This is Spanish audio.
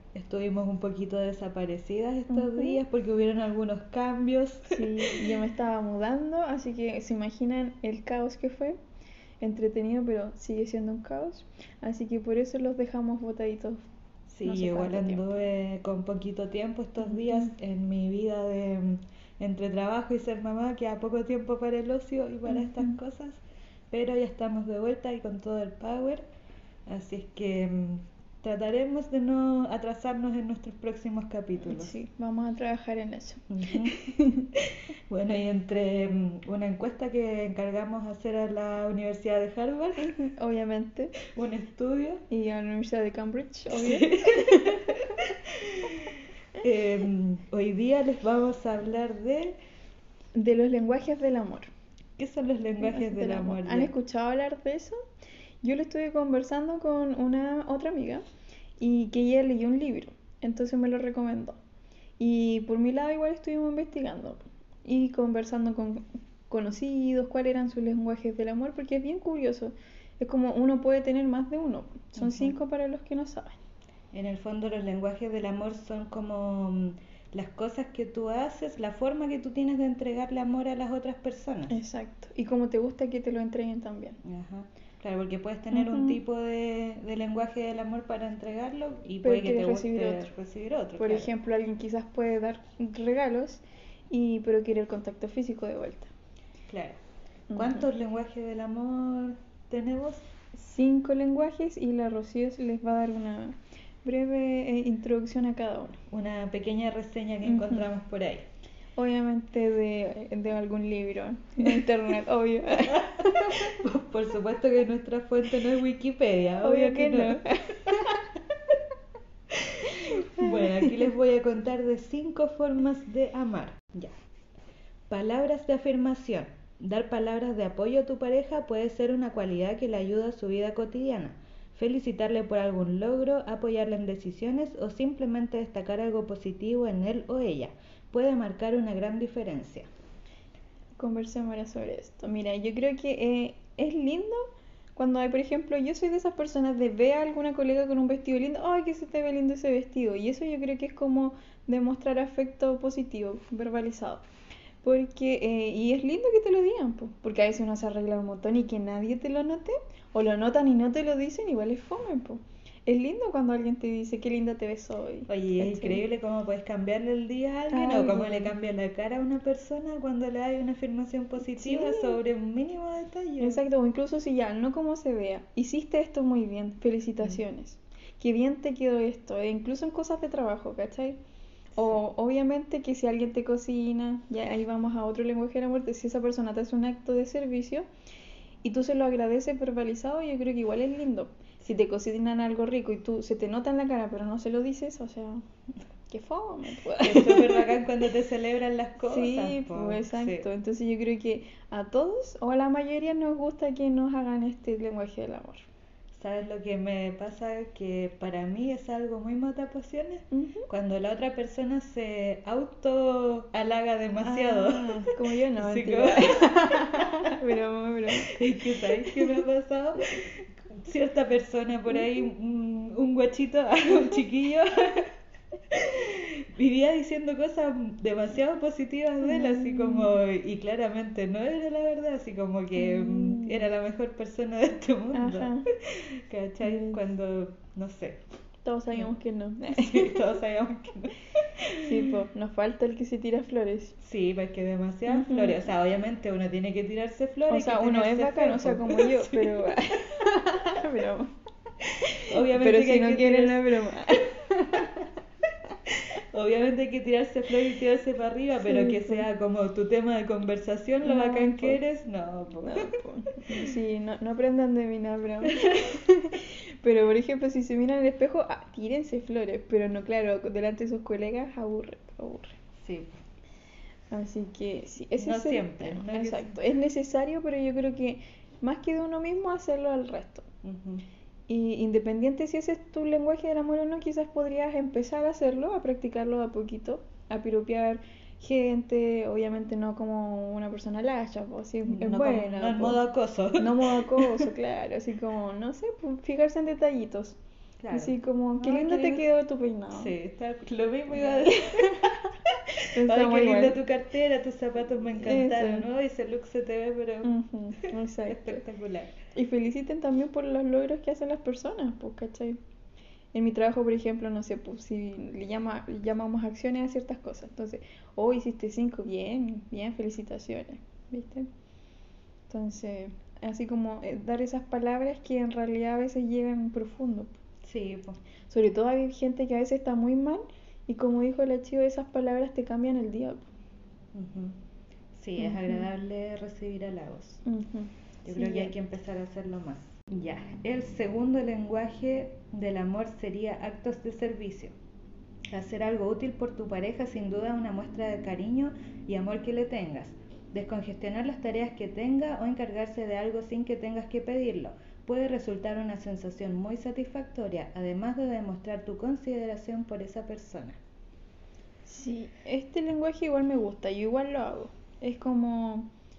Estuvimos un poquito desaparecidas estos días porque hubieron algunos cambios. Sí, yo me estaba mudando, así que se imaginan el caos que fue. Entretenido, pero sigue siendo un caos. Así que por eso los dejamos botaditos. Sí, no sé igual tiempo. anduve con poquito tiempo estos días en mi vida de entre trabajo y ser mamá, queda poco tiempo para el ocio y para estas cosas, pero ya estamos de vuelta y con todo el power, así es que mm, trataremos de no atrasarnos en nuestros próximos capítulos. Sí, vamos a trabajar en eso. Bueno, y entre mm, una encuesta que encargamos hacer a la Universidad de Harvard, Obviamente. un estudio, Y a la Universidad de Cambridge, obvio. eh, hoy día les vamos a hablar de De los lenguajes del amor. qué son los lenguajes del amor. ¿Han ya? escuchado hablar de eso? Yo lo estuve conversando con una otra amiga y que ella leyó un libro, entonces me lo recomendó. Y por mi lado igual estuvimos investigando y conversando con conocidos cuáles eran sus lenguajes del amor, porque es bien curioso. Es como uno puede tener más de uno. Son Ujú. cinco para los que no saben. En el fondo los lenguajes del amor son como mm, las cosas que tú haces, la forma que tú tienes de entregarle amor a las otras personas. Exacto. Y como te gusta que te lo entreguen también. Ajá. Claro, porque puedes tener un tipo de, de lenguaje del amor para entregarlo y Pero puede que te guste recibir otro. recibir otro. Por claro. ejemplo, alguien quizás puede dar regalos, y pero quiere el contacto físico de vuelta. Claro. ¿Cuántos lenguajes del amor tenemos? Cinco lenguajes y la Rocío les va a dar una breve eh, introducción a cada uno. Una pequeña reseña que encontramos por ahí. Obviamente de, de algún libro de internet, obvio. Por supuesto que nuestra fuente no es Wikipedia, obvio, Obvio que no. Bueno, aquí les voy a contar de cinco formas de amar. Ya. Palabras de afirmación. Dar palabras de apoyo a tu pareja puede ser una cualidad que le ayuda a su vida cotidiana. Felicitarle por algún logro, apoyarle en decisiones o simplemente destacar algo positivo en él o ella puede marcar una gran diferencia. Conversemos ahora sobre esto. Mira, yo creo que eh, es lindo cuando hay, por ejemplo, yo soy de esas personas de ver a alguna colega con un vestido lindo, ay, que se te ve lindo ese vestido. Y eso yo creo que es como demostrar afecto positivo, verbalizado. Porque, eh, y es lindo que te lo digan, po, porque a veces uno se arregla un montón y que nadie te lo note, o lo notan y no te lo dicen, igual es fome, po. Es lindo cuando alguien te dice, qué linda te ves hoy. Oye, es increíble cómo puedes cambiarle el día a alguien o cómo le alguien. cambia la cara a una persona cuando le das una afirmación positiva Sí. sobre un mínimo detalle. Exacto, o incluso si ya, no como se vea, hiciste esto muy bien, felicitaciones. Qué bien te quedó esto, e incluso en cosas de trabajo, ¿cachai? O obviamente que si alguien te cocina, ya ahí vamos a otro lenguaje de la muerte, si esa persona te hace un acto de servicio y tú se lo agradeces verbalizado, yo creo que igual es lindo. Si te cocinan algo rico y tú se te nota en la cara pero no se lo dices, o sea, qué fome. pues. Es súper bacán cuando te celebran las cosas. Sí, po. pues exacto. Sí. Entonces yo creo que a todos o a la mayoría nos gusta que nos hagan este lenguaje del amor. ¿Sabes lo que me pasa? Que para mí es algo muy matapasiones. Ujú. Cuando la otra persona se auto halaga demasiado. Ah, como yo no, Así como- broma, broma. Es que ¿sabes qué me ha pasado? Cierta persona por ahí, un, un guachito, un chiquillo, vivía diciendo cosas demasiado positivas de él, así como, y claramente no era la verdad, así como que mm, era la mejor persona de este mundo. Ajá. ¿Cachai? Mm. Cuando, no sé, Todos sabíamos que no. sí, todos sabíamos que no. Sí, po, nos falta el que se tira flores. Sí, porque demasiadas flores. O sea, obviamente uno tiene que tirarse flores. O sea, uno es fe, o sea, como yo, Sí. pero. broma. Obviamente Pero que si no quieren, es broma. Obviamente hay que tirarse flores y tirarse para arriba, pero Sí, que po. sea como tu tema de conversación, lo No, bacán po. que eres, no, po. No. Sí, no, no aprendan de mí, no. Pero, por ejemplo, si se miran al espejo, ah, tírense flores, pero no, claro, delante de sus colegas aburre, aburre. Sí, Así que sí, ese No es el siempre, tema, no Exacto, es necesario, pero yo creo que más que de uno mismo, hacerlo al resto. Y independiente si ese es tu lenguaje del amor o no, quizás podrías empezar a hacerlo, a practicarlo a poquito, a piropear gente, obviamente no como una persona lacha, pues sí, es no, como- buena. no en pues. modo acoso. No modo acoso, claro, así como, no sé, pues, fijarse en detallitos. Claro. Así como, qué lindo qué te lindo. quedó tu peinado. Sí, está, lo mismo iba a decir. Ay, qué linda tu cartera, tus zapatos me encantaron, Eso. ¿no? Ese look se te ve, pero espectacular. Y feliciten también por los logros que hacen las personas, pues, ¿cachai? En mi trabajo, por ejemplo, no sé, pues si le llama, llamamos acciones a ciertas cosas. Entonces, oh, hiciste cinco, bien, bien, felicitaciones, ¿viste? Entonces, así como eh, dar esas palabras que en realidad a veces llegan profundo. Sí, pues. Sobre todo hay gente que a veces está muy mal y como dijo la chiva, esas palabras te cambian el día. Ujú. Sí, es agradable recibir halagos. Ujú. Yo Sí, creo que hay que empezar a hacerlo más. Ya, el segundo lenguaje del amor sería actos de servicio. Hacer algo útil por tu pareja sin duda es una muestra de cariño y amor que le tengas. Descongestionar las tareas que tenga o encargarse de algo sin que tengas que pedirlo puede resultar una sensación muy satisfactoria, además de demostrar tu consideración por esa persona. Sí, este lenguaje igual me gusta, yo igual lo hago. Es como,